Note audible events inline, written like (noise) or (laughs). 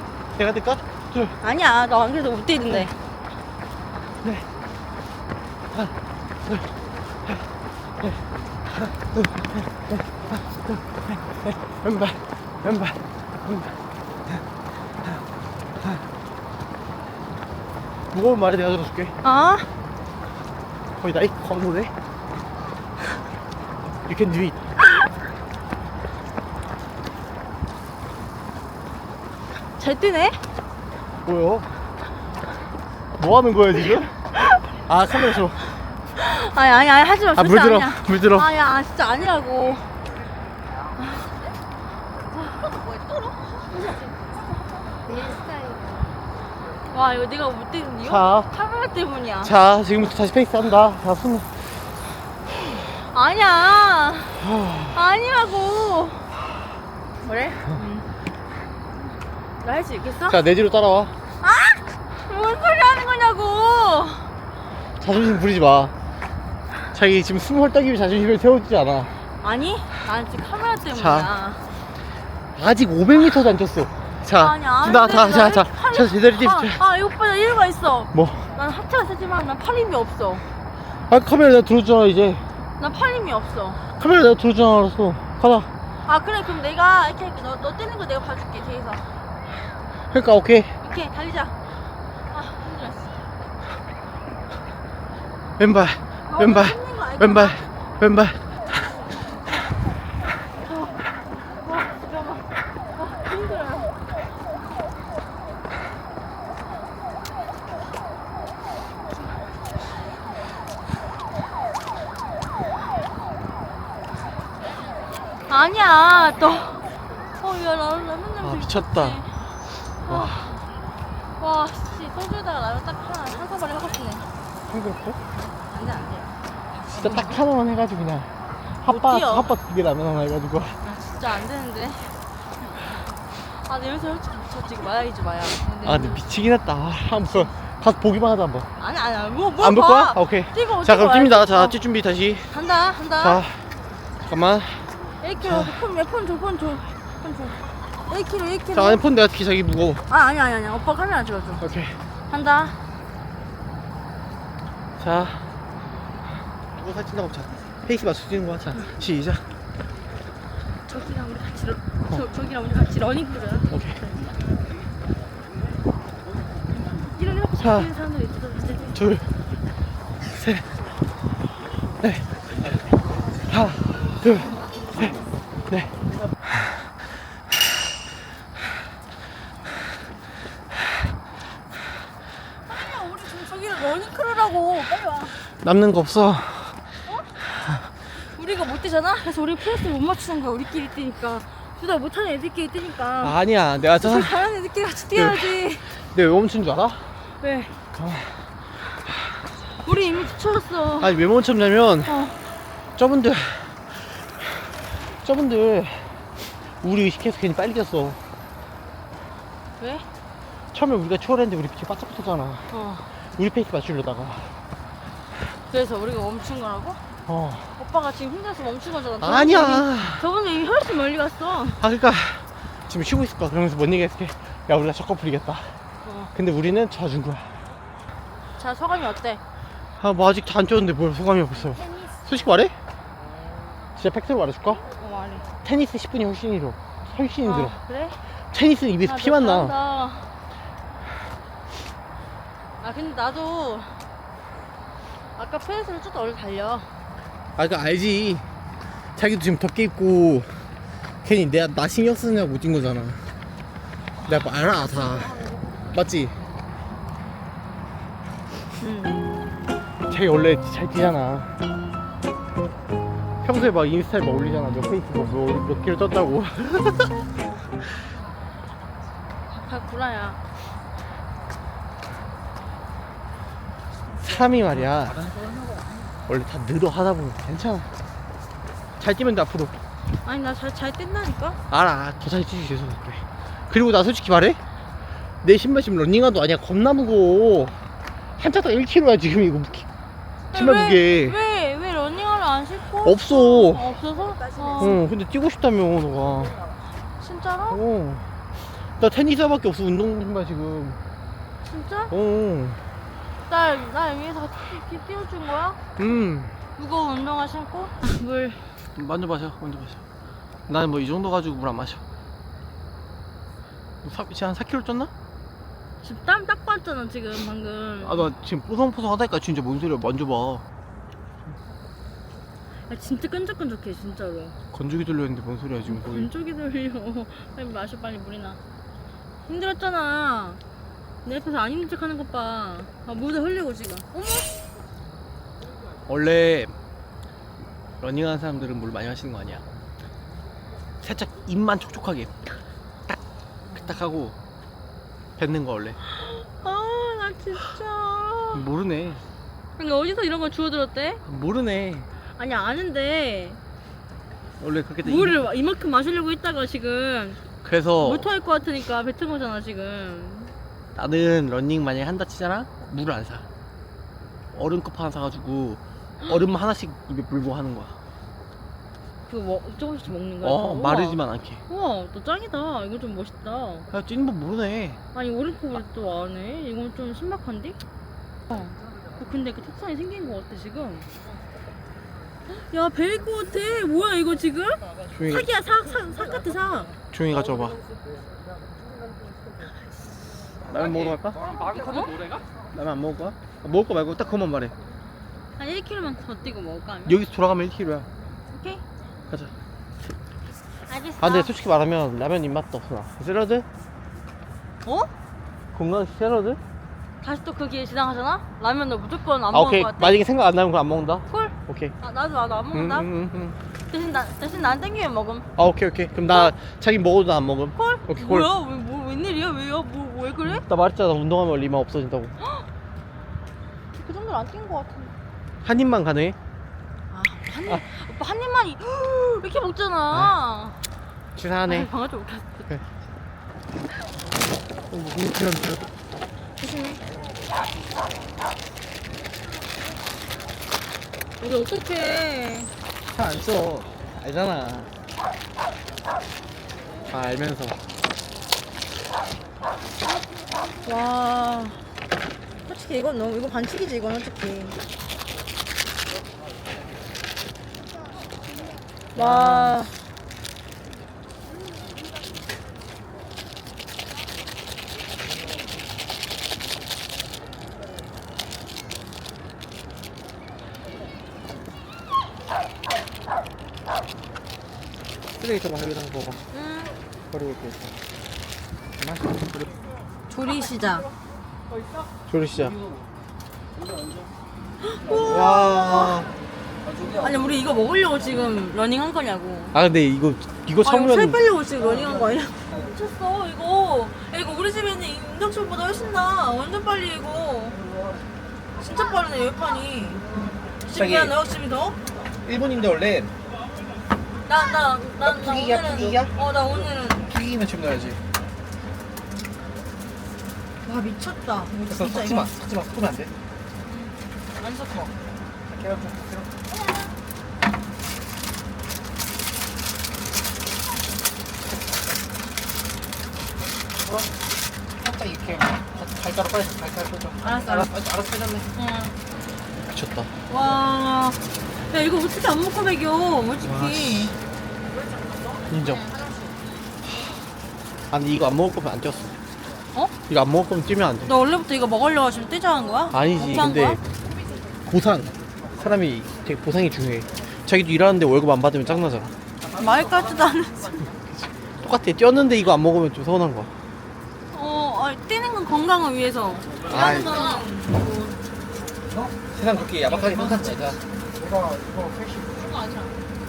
내가 될까? 둘, 아니야. 너안 그래도 못 뛰는데. 넷, 하나, 둘, 셋, 넷, 하나, 둘, 셋, 넷, 하나, 둘, 셋, 넷. 왼발, 왼발, 왼발. 무거운 말에 내가 들어줄게. 아? 거의 나이 검소네. You can do it. 잘 뛰네? 뭐요? 뭐 하는 거야 지금? 아 카메라 줘. 아니, 아니, 아니. 하지 마. 아, 물 들어, 아니야. 물 들어. 아야, 아, 진짜 아니라고. 와, 이거 네가 못 뛰는 이유? 자. 카메라 때문이야. 자 지금부터 다시 페이스 한다. 자 손. 아니야. 아니라고. 그래? 응. 나할 수 있겠어? 자 내지로 따라와. 뭔 소리 하는 거냐고. 자존심 부리지 마. 자기 지금 숨 헐떡이면 자존심을 세우지 않아. 아니, 난 지금 카메라 때문이야. 아직 500m도 안 쪘어. 자, 아니, 안 나, 돼. 자, 나 자, 자, 자, 제자리 좀. 아, 아, 이거 봐, 이유가 있어. 뭐? 난 하체가 세지만 난 팔 힘이 없어. 아, 카메라 내가 들어주잖아, 이제. 난 팔 힘이 없어. 카메라 내가 들어주잖아, 알았어. 가자. 아 그래 그럼 내가 이렇게 할게. 너, 너 뛰는 거 내가 봐줄게 뒤에서. 그러니까, 오케이. 이렇게 달리자. 아 힘들어. 왼발, 어, 왼발. 왼발, 왼발. 어, 잠깐만. 아, 힘들어요. 아니야, 또. 어, 야, 나, 라면 냄새. 아, 미쳤다. 와. 와, 씨, 소주에다가 라면 딱 하나, 한 사발이 하고 싶네. 힘들었어? 안 돼, 안 돼. 진짜 딱 하나만 해가지고 그냥. 못 핫바, 뛰어. 핫바 두개 라면 하나 해가지고. 아, 진짜 안 되는데. 아, 내 연습 솔직히 미쳤지. 지금 마약이지, 마약. 아, 근데 미치긴 했다. 아, 한번 가서 보기만 하자, 한번. 아니, 아니, 뭐, 뭐. 안볼 봐. 거야? 아, 오케이. 뛰고, 자, 그럼 뛰고 뜁니다. 자, 어. 뛸 준비 다시. 한다, 한다. 자, 잠깐만. 1kg, 폰, 폰 줘, 폰 줘. 폰 줘. 1kg, 1kg. 자, 폰 내가 특히 자기 무거워. 아, 아니, 아니, 아니. 오빠 카메라 찍어줘. 오케이. 한다. 자. 누구 살찐다고 자. 페이스 맞춰 뛰는 거야. 자, 시작. 저기랑 우리 같이, 러, 저, 저기랑 우리 같이 러닝 크루야. 오케이. 이런 이렇게 자. 뛰는 사람들이 있어. 진짜. 둘, 셋, 넷, 하나, 둘, 셋, 넷. 아니야, 우리 지금 저기를 러닝 크루라고. 빨리 와. 남는 거 없어. 우리가 못 뛰잖아? 그래서 우리 페이스를 못 맞추는 거야. 우리끼리 뛰니까. 둘 다 못하는 애들끼리 뛰니까. 아니야, 내가 저 잖아. 잘하는 애들끼리 같이 뛰어야지. 내가 왜 멈춘 줄 알아? 왜? 우리 이미 지쳐졌어. 아니 왜 멈췄냐면 어. 저분들, 저분들 우리 의식해서 괜히 빨리 뛰었어. 왜? 처음에 우리가 추월했는데 우리 뒤에 바짝 붙었잖아. 어. 우리 페이스 맞추려다가. 그래서 우리가 멈춘 거라고? 어. 오빠가 지금 힘들어서 멈춘 거잖아. 아니야. 저분들 이미 훨씬 멀리 갔어. 아 그러니까 지금 쉬고 있을 거야. 그러면서 뭔 얘기했을게. 야 우리가 저거 풀리겠다. 어. 근데 우리는 져준 거야. 자, 소감이 어때? 아뭐 아직 다안 쪘는데 뭘 소감이 없어요. 솔직히 말해? 진짜 팩트로 말해줄까? 어, 말해. 테니스 10분이 훨씬 길어. 훨씬 힘들어. 아, 그래? 테니스는 입에서 아, 피만 너 나. 잘한다. 아, 근데 나도 아까 페이스를 좀더 얼른 달려. 아 그니까 알지. 자기도 지금 덮개 입고 괜히 내가 나 신경 쓰느냐고 못뛴 거잖아. 내가 뭐 알아 다. 맞지? 응. 자기 원래 잘 뛰잖아. 평소에 막 인스타에 막 올리잖아. 몇 페이스 뭐, 뭐, 몇 킬로 떴다고. (laughs) 다 구라야. 사람이 말이야. 원래 다 늘어 하다 보면 괜찮아. 잘 뛰면 돼 앞으로. 아니, 나 잘, 잘 뛴다니까? 알아. 더잘 뛰지 계속 그래. 그리고 나 솔직히 말해. 내 신발 지금 런닝화도 아니야. 겁나 무거워. 한 차당 1kg야 지금 이거 무게. 신발 왜, 무게. 왜, 왜 러닝화를 안 신고? 없어. 어, 없어서? 어. 응. 근데 뛰고 싶다며 너가. 진짜로? 어. 나 테니스화밖에 없어 운동 신발 지금. 진짜? 어. 날, 날 위해서 티, 띄워준 거야? 음. 무거운 운동화 신고? (laughs) 물. 먼저 마셔. 먼저 마셔. 나는 뭐 이 정도 가지고 물 안 마셔. 뭐 사, 지금 한 4kg 쪘나? 지금 땀딱 봤잖아, 지금 방금. 아 나 지금 뽀송뽀송 하다니까 진짜 뭔 소리야 만져봐. 야, 진짜 끈적끈적해, 진짜로. 건조기 돌렸는데 뭔 소리야 지금 거의. 건조기 돌려. (laughs) 빨리 마셔, 빨리 물이나. 힘들었잖아. 내 옆에서 안 힘든 척 하는 것 봐. 아, 물도 흘리고 지금. 어머? 원래 러닝하는 사람들은 물 많이 마시는 거 아니야. 살짝 입만 촉촉하게 딱, 딱 하고 뱉는 거 원래. 아, 나 진짜. 모르네. 근데 어디서 이런 걸 주워들었대? 모르네. 아니, 아는데. 원래 그렇게 돼. 물을 이만큼 마시려고 했다가 지금. 그래서 못 토할 것 같으니까 뱉은 거잖아, 지금. 나는 러닝 만약에 한다 치잖아? 물을 안 사. 얼음컵 하나 사가지고 얼음 하나씩 입에 물고 하는 거야. 그 뭐, 조금씩 먹는 거야? 어 우와. 마르지만 않게 우와 너 짱이다 이거 좀 멋있다 야법 모르네 아니 오른쪽을 또 안 해 이건 좀 신박한데? 어 어, 근데 그 턱선이 생긴 거 어때 지금? 야 베이크 같아 뭐야 이거 지금? 조용히 사기야 삭, 삭, 삭 같아 삭 조용히 가져봐 라면 먹으러 갈까? 마비카드 노래가? 라면 안 먹을 거야? 아, 먹을 거 말고 딱 그것만 말해 한 1kg만 더 뛰고 먹을까 하면? 여기서 돌아가면 1kg야 오케이 가자 알겠어 아 근데 솔직히 말하면 라면 입맛도 없어 샐러드? 어? 건강 샐러드? 다시 또그 길에 지나가잖아? 라면 너 무조건 안 아 먹을 오케이 것 같아? 만약에 생각 안 나면 그럼 안 먹는다 콜? 오케이 아, 나도 나도 안 응, 먹는다 응, 응, 응. 대신 나 대신 난 땡기면 먹음 아 오케이 오케이 그럼 나 자기 먹어도 나 안 먹음 콜? 오케이, 콜. 뭐야? 왜? 뭐왜 그래? 나 말했잖아 운동하면 원래 이만 없어진다고 그 정도로 안뛴 것 같은데 한 입만 가능해? 아, 한 입, 오빠 한 입만 이 (gasps) 이렇게 먹잖아. 치사하네 방아 좀 웃겼어. 조심해. 우리 어떡해. 잘안 써. 알잖아. 다 알면서. 와. 솔직히 이건 너무 이거 반칙이지 이건 솔직히. 와. 쓰레기 좀 여기다 먹어. 음. 버리고 올게. 조리 시작. 조리 시작. 와. 아니 우리 이거 먹으려고 지금 러닝한 거냐고. 아 근데 이거 이거 아, 이거 살 처음이면 빼려고 지금 러닝한 거 아니야? (laughs) 미쳤어 이거. 야, 이거 우리 집에 있는 인덕션보다 훨씬 나. 완전 빨리 이거. 진짜 빠르네 열판이. 집이야 너 지금 더? 일본인데 원래 나나나 나, 나, 튀기기야, 오늘은 튀기기야? 어나 오늘은 튀기면 지금 넣어야지. 와 미쳤다. 이거 진짜 섞지 마, 섞지 마, 섞으면 안 돼. 이거 안 섞어. 계란 좀 섞어. 살짝 이렇게 발가락 빨리 발가락 펴줘. 알았어 알았어. 알았어, 알았어, 펴졌네. 응. 미쳤다. 와. 야 이거 어떻게 안 먹고 먹여? 와, 솔직히. 씨. 인정. 아니 이거 안 먹을 거면 안 뛰었어. 어? 이거 안 먹을 거면 뛰면 안 돼. 너 원래부터 이거 먹으려고 지금 떼자한 거야? 아니지. 근데 거야? 보상 사람이 되게 보상이 중요해. 자기도 일하는데 월급 안 받으면 짱나잖아. 말 같지도 않았어. 똑같아. 뛰었는데 이거 안 먹으면 좀 서운한 거야. 어, 아니, 뛰는 건 건강을 위해서. 아이. 뛰는 거는 세상 그렇게 야박하게 생각하지 말자. 그거 아